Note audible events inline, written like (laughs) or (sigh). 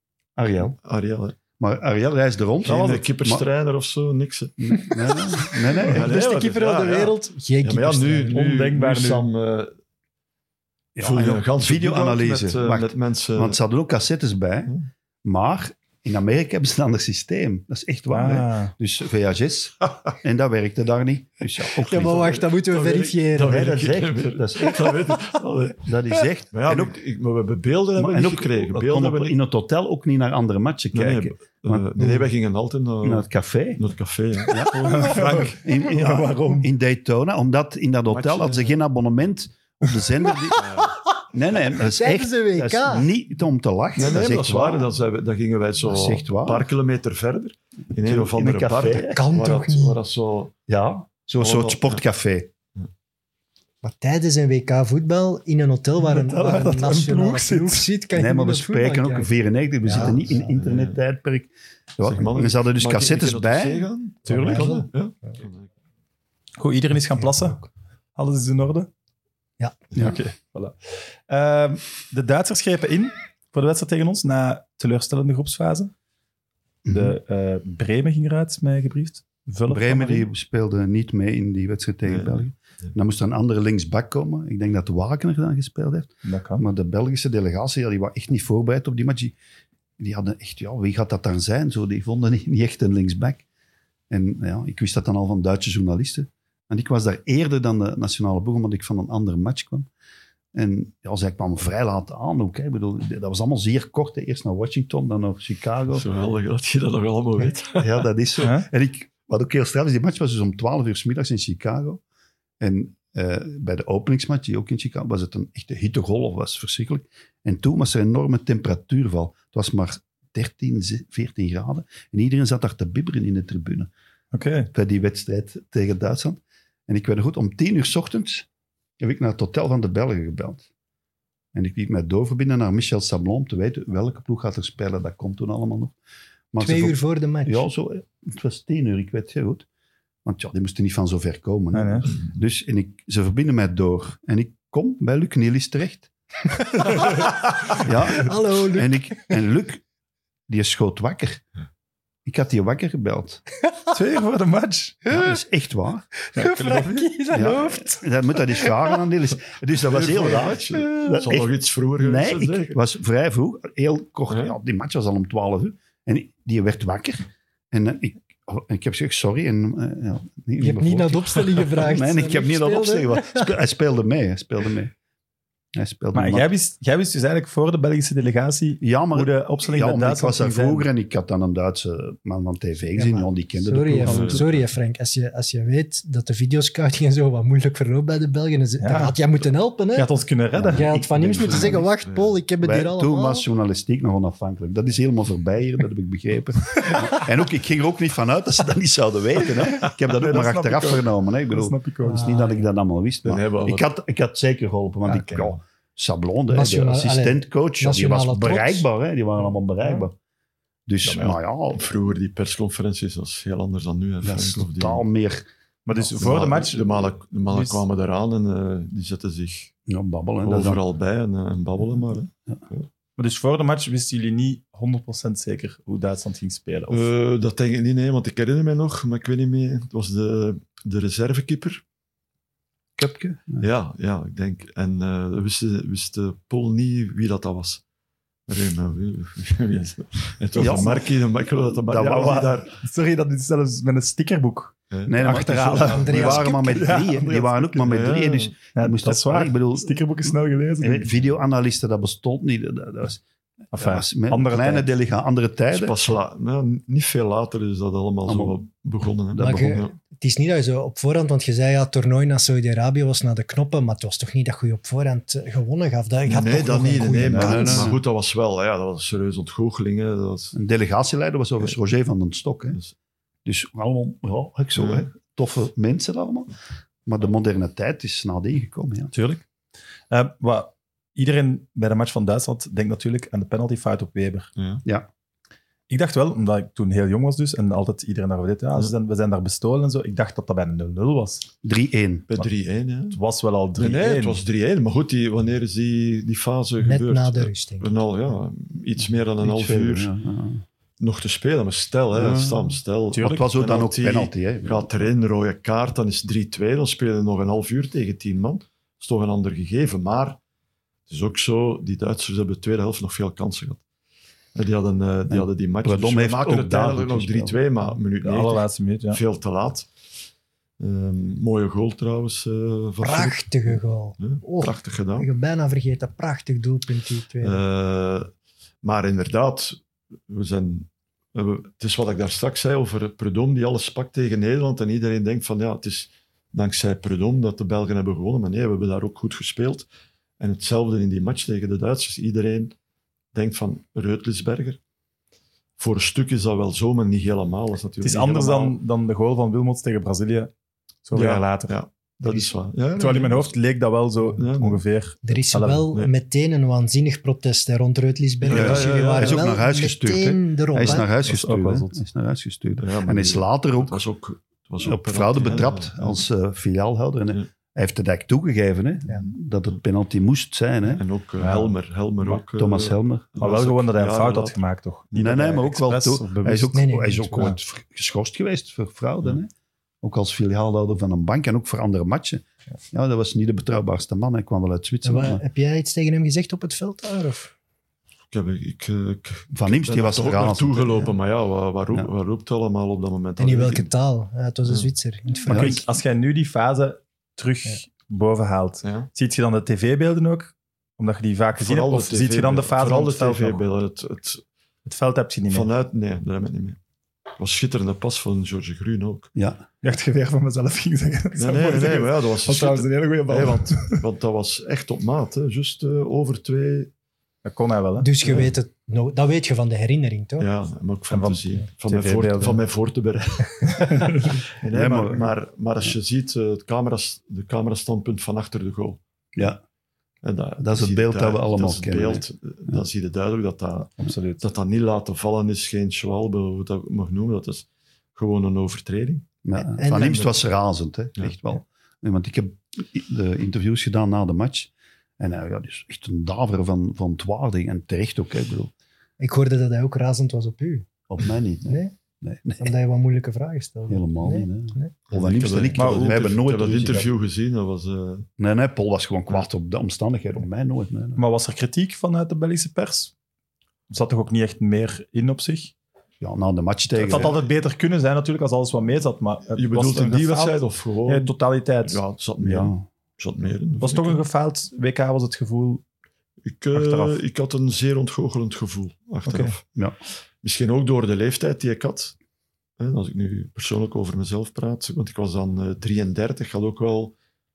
Ariel. Ariel. hè. Maar Ariel reisde rond. Geen Maar- een kipperstrijder of zo, niks. hè. Nee, nee, nee. Ja, nee, Beste maar keeper dus, ja, van de ja. wereld, geen Ja, maar ja, nu, keeper. nu, Ondenkbaar nu, nu. Sam, eh, Ja, voel je en een ook ganse videoanalyse. boekhoud Met, eh, Wacht, met mensen. Want ze hadden ook cassettes bij. Maar in Amerika (laughs) hebben ze een ander systeem. Dat is echt waar. hè. Ah. Dus (laughs) VHS. en dat werkte daar niet. Dus ja, ook Ja, niet. maar wacht, dat moeten we Dat weet ik- verifiëren. Nee, weet dat ik is niet echt. meer. Dat is echt. Dat weet ik. Allee. Dat is echt. Maar, ja, en ook, ik- ik- maar we hebben maar- beelden hebben we en niet ook gekregen. dat Beelden kon hebben op, we in het hotel ook niet naar andere matchen Nee, nee, kijken. niet- eh, want- nee, nee, wij gingen altijd naar, Naar het café. naar het café. Ja. Ja. (laughs) Frank. (laughs) In, in- Ja, waarom? In Daytona. Omdat in dat hotel Matchen, hadden ze eh. geen abonnement op de zender. (laughs) Die... Nee, nee. Dat is Tijdens echt. de WK. Dat is niet om te lachen. Nee, nee, maar dat is echt waar. Dan, zijn we, dan gingen wij zo Dat is echt waar. een paar kilometer verder. In een In of andere een café. bar. Kan Waar toch dat, niet? waar dat zo... Ja. Zo'n Allemaal, soort sportcafé. Maar tijdens een WK voetbal in een hotel waar een, Hotel waar waar een dat een nationale ploeg zit. ploeg zit, kan je Nee, maar niet we naar voetbal spreken ook kijken. 94. We Ja, zitten niet ja, in ja. internettijdperk. Ja, Zeg, mannen, en ze hadden dus mag ik- cassettes ik in het café bij. gaan? Tuurlijk. Kan dat? Ja. Goed, iedereen is gaan plassen. Alles is in orde? Ja. Ja. Oké, voilà. Ehm, de Duitsers grepen in voor de wedstrijd tegen ons na teleurstellende groepsfase. Mhm. De eh, Bremen ging eruit, mij gebriefd. Vullen Bremen die speelde niet mee in die wedstrijd tegen Nee. België. Nee. Dan moest er een andere linksback komen. Ik denk dat Wagener dan gespeeld heeft. Dat kan. Maar de Belgische delegatie ja, die was echt niet voorbereid op die match. Die, die hadden echt, ja, wie gaat dat dan zijn? Zo, die vonden niet, niet echt een linksback. En ja, ik wist dat dan al van Duitse journalisten. En ik was daar eerder dan de nationale ploeg, omdat ik van een andere match kwam. En ja, zij kwam vrij laat aan ook. Hè. Ik bedoel, dat was allemaal zeer kort. hè. Eerst naar Washington, dan naar Chicago. (laughs) Dat is geweldig dat je dat nog allemaal weet. Ja, dat is zo. Huh? En ik, wat ook heel straf is, die match was dus om 12 uur 's middags in Chicago. En eh, bij de openingsmatch, die ook in Chicago, was het een echte hittegolf, was verschrikkelijk. En toen was er een enorme temperatuurval. Het was maar 13, ze- 14 graden. En iedereen zat daar te bibberen in de tribune Oké. bij die wedstrijd tegen Duitsland. En ik weet nog goed, om 10 uur 's ochtends heb ik naar het hotel van de Belgen gebeld. En ik liet mij doorverbinden naar Michel Sablon om te weten welke ploeg gaat er spelen. Dat komt toen allemaal nog. Maar ze Twee vond- uur voor de match. ja, zo, eh, het was tien uur, ik weet het heel goed. Want ja, die moesten niet van zo ver komen. hè. Nee, nee. Dus en ik, ze verbinden mij door. En ik kom bij Luc Nielis terecht. ja, Hallo, Luc. en, ik, en Luc, die schoot wakker. Ik had die wakker gebeld. Twee uur voor de match. Ja, dat is echt waar. Frankie, dat Ja. hoofd. Dat moet dat eens vragen aan Nielis. Dus dat was heel raar. Dat Dat zal echt- nog iets vroeger geweest Nee, zijn, ik zeker? was vrij vroeg, heel kort. Ja. Ja, die match was al om 12 uur. En ik- die werd wakker. En eh, ik, oh, ik heb gezegd, sorry. En, eh, ja, Je hebt niet naar (laughs) de opstelling gevraagd. Nee, ik heb niet dat opstelling. opzeggen. want spe- Hij speelde mee, hij speelde mee. Hij speelde Maar mee. jij wist, jij wist dus eigenlijk voor de Belgische delegatie ja, maar, hoe de opstelling ja, bij omdat Duitsland ik was daar ging zijn. vroeger en ik had dan een Duitse man van tv gezien. maar Ja, die kende Sorry, de hè, ploeg. ploeg. Frank. sorry hè, Frank. Als je, als je weet dat de videoscouting en zo wat moeilijk verloopt bij de Belgen, dan zit- Ja. dan had jij moeten helpen. Hè? Je had ons kunnen redden. Jij had ik van ben niets moeten zeggen, journalist, wacht Paul, ik heb het Wij- hier allemaal. toen was journalistiek nog onafhankelijk. Dat is helemaal voorbij hier, dat heb ik (laughs) begrepen. en ook, ik ging er ook niet vanuit dat ze dat niet zouden weten. Hè. Ik heb dat Nee, ook dat maar snap achteraf ik ook. vernomen. Hè. Ik Dat bedoel, snap ik ook. het is niet dat ik dat allemaal wist. Nee, Maar maar ik, wat- had, ik had zeker geholpen, want Ah, Ja, ik... Ah, oké. Ja, Sablon, de, de Nationale- assistentcoach, ja, die was nationale trots. bereikbaar. Hè. Die waren allemaal bereikbaar. Dus, Ja, maar ja. maar ja, Vroeger, die persconferenties, dat is heel anders dan nu. Hè, Dat is Frank, of die- totaal meer Maar dus De voor de mannen- match... De mannen, de mannen Dus- kwamen eraan en eh, die zetten zich ja, babbelen. Dat is dan- overal bij en, eh, en babbelen maar. hè. Maar dus voor de match wisten jullie niet 100% zeker hoe Duitsland ging spelen. Of, Eh, dat denk ik niet, nee, want ik herinner me nog, maar ik weet niet meer. Het was de, de reservekeeper. Kupke? Ja, ja, ik denk. En eh, we wisten wist Paul niet wie dat, dat was. Maar ik weet niet, wie- Het was Ja. een Markie, een Markie, dat de Markie Dat ja, was- was die daar. sorry, dat is zelfs met een stickerboek. Nee, maar het is Achterhalen. zo- die Andreas waren maar met Kupke. drie. hè. Ja, die Andreas waren ook maar met Kupke. drie. hè. Dus Ja. Ja, je moest dat is waar. Ik bedoel, Stickerboek is snel gelezen. eh, videoanalisten, dat bestond niet. Dat, dat was, dat Enfin, was met andere kleine tijd. delega, andere Dus tijden. pas la- nou, niet veel later is dat allemaal Allemaal. zo begonnen. Hè. Dat Maar je- begon, ja. Het is niet dat je zo op voorhand, want je zei ja, het toernooi naar Saudi-Arabië was naar de knoppen, maar het was toch niet dat je je op voorhand eh, gewonnen gaf. Dat, je had Nee, toch dat nog een niet. goede Nee, maar, kans. nee, nee. maar goed, dat was wel. Ja, dat was een serieus ontgoocheling. Hè. Dat was, Een delegatieleider was overigens Roger van den Stok. Hè. Dus- Dus allemaal, ja, ik zo, Ja. hè. toffe mensen allemaal. Maar de moderne tijd is nadien gekomen. Ja. Tuurlijk. Eh, wat iedereen bij de match van Duitsland denkt natuurlijk aan de penaltyfout op Weber. Ja. Ja. Ik dacht wel, omdat ik toen heel jong was dus, en altijd iedereen daarover deed, ja, ze zijn, we zijn daar bestolen en zo. Ik dacht dat dat bij een 0-0 was. 3-1. bij 3-1. hè. Het was wel al 3-1. Nee, nee, het was 3-1. Maar goed, die, wanneer is die, die fase Net gebeurd? na de rusting. Een al, ja, iets meer dan een Iets half verder, uur. ja, ja. nog te spelen. Maar stel, hè, Ja. Sam, stel. Maar het was ook dan ook penalty penalty. Hè. Gaat erin, rode kaart, dan is 3-2. Dan spelen we nog een half uur tegen 10 man. Dat is toch een ander gegeven. Maar het is ook zo, die Duitsers hebben de tweede helft nog veel kansen gehad. En Die hadden, eh, die, En hadden die match. Predom we heeft maken ook uiteindelijk nog daarvoor 3-2, maar minuut De 90, allerlaatste minuut, ja. veel te laat. Ehm, mooie goal trouwens. eh, van Philips, Prachtige goal. hè. Oh. Prachtig gedaan. Ik heb bijna vergeten. Prachtig doelpunt die twee. Eh, maar inderdaad, we zijn, we hebben- het is wat ik daar straks zei over Predom die alles pakt tegen Nederland. En iedereen denkt van ja, het is dankzij Predom dat de Belgen hebben gewonnen. Maar nee, we hebben daar ook goed gespeeld. En hetzelfde in die match tegen de Duitsers. Iedereen denkt van Reutlisberger. Voor een stuk is dat wel zo, maar niet helemaal. Dat Het is natuurlijk is niet anders helemaal- dan, dan de goal van Wilmots tegen Brazilië, zoveel Ja, jaar later. ja. Dat is waar. Ja, Terwijl in mijn hoofd leek dat wel zo Ja. ongeveer. er is Allee, wel nee. meteen een waanzinnig protest hè, rond Reutlisberg. Ja, ja, dus jullie ja, ja. waren Hij is ook wel naar huis gestuurd, hè. meteen erop, Hij is hè. naar huis Dat is ook gestuurd. wel zot. hè. Hij is naar huis gestuurd. Ja, maar En is die- later Het ook was ook, het was ook op fraude penalty, hè. betrapt Ja. als eh, filiaalhouder. En, eh, Ja. Hij heeft het eigenlijk toegegeven hè, Ja. dat het penalty moest zijn. Hè. En ook eh, Ja. Helmer. Helmer ook, eh, Thomas Helmer. Maar wel gewoon dat hij een Ja, fout had inderdaad. gemaakt, toch? Nee, nee, maar ook wel toe- Hij is ook, Nee, nee, hij is niet ook waar. ooit ver- geschorst geweest voor fraude. Ja. Hè? Ook als filiaalhouder van een bank en ook voor andere matchen. Ja, dat was niet de betrouwbaarste man. Hij kwam wel uit En Zwitserland. wat- maar Heb jij iets tegen hem gezegd op het veld daar? Oh, Of? Ik heb, ik, eh, ik Van Imst, die ben was er er ook aan als- naartoe gelopen, maar ja, waar, waar, roep- Ja. waar roept het allemaal op dat moment? En in Dat weet welke ik taal? Ja, het was een Ja. Zwitser. In het Maar Frans. kijk, als jij nu die fase terug boven haalt, niet. Ja. ziet je dan de tv-beelden ook? Omdat je die vaak gezien hebt? Vooral Of de ziet je dan de TV-beelden. fase van het Vooral veld de nog? tv-beelden. Het, het, Het veld heb je niet meer. vanuit, nee, daar heb ik niet mee. Het was schitterende pas van George Groen ook. Ja, Ik dacht weer van mezelf ging zeggen. Dat Nee, zou nee, mooi nee, zeggen. maar ja, dat was Dat was schitterend. trouwens een hele (laughs) goede bal. Nee, want, want dat was echt op maat. Hè. Just eh, over twee. Dat kon hij wel, hè? Dus je Ja. weet het, nou, dat weet je van de herinnering, toch? Ja, maar ook van fantasie. hè. Van, mij voor, TV-beelden. van mij voor te (laughs) bereiden. nee, Nee, maar, maar- maar, maar als je ziet, eh, het camera's, de camerastandpunt van achter de goal. ja, En Dat is het zie- beeld dat we allemaal dat is het kennen, Beeld, eh, Dan zie je duidelijk dat dat, Absoluut. dat dat niet laten vallen is, geen schwalbe, hoe dat ook mag noemen. Dat is gewoon een overtreding. ja. En- Van en- Imst was razend. Hè. Ja. Echt wel. Nee, want ik heb de interviews gedaan na de match. En hij ja, dus echt een daver van, van ontwaarding. En terecht ook. Hè. Ik bedoel, Ik hoorde dat hij ook razend was op u. op mij niet. Nee, Nee? nee, nee, Omdat je wat moeilijke vragen stelde. helemaal Nee. niet. Hè. nee. Of Van Imst heb en dat- ik, we dat hebben interv- nooit ik heb dat ruzie interview gezien. Dat was, eh, Nee, nee, Paul was gewoon kwaad op de omstandigheden. Op mij nooit. Nee, nee. Maar was er kritiek vanuit de Belgische pers? Er zat toch ook niet echt meer in op zich? Ja, na de match tegen... Het had altijd beter kunnen zijn natuurlijk als alles wat mee zat, maar... het was je bedoelt een in die gefaald- wedstrijd of gewoon? Ja, in totaliteit. Ja, het zat meer. in. Ja. Het zat meer in, Het was vind toch ik. een gefaald WK, was het gevoel. Ik, eh, Achteraf. ik had een zeer ontgoochelend gevoel achteraf. Oké, ja. Misschien ook door de leeftijd die ik had. Hè, Als ik nu persoonlijk over mezelf praat, want ik was dan eh, 33, had ook wel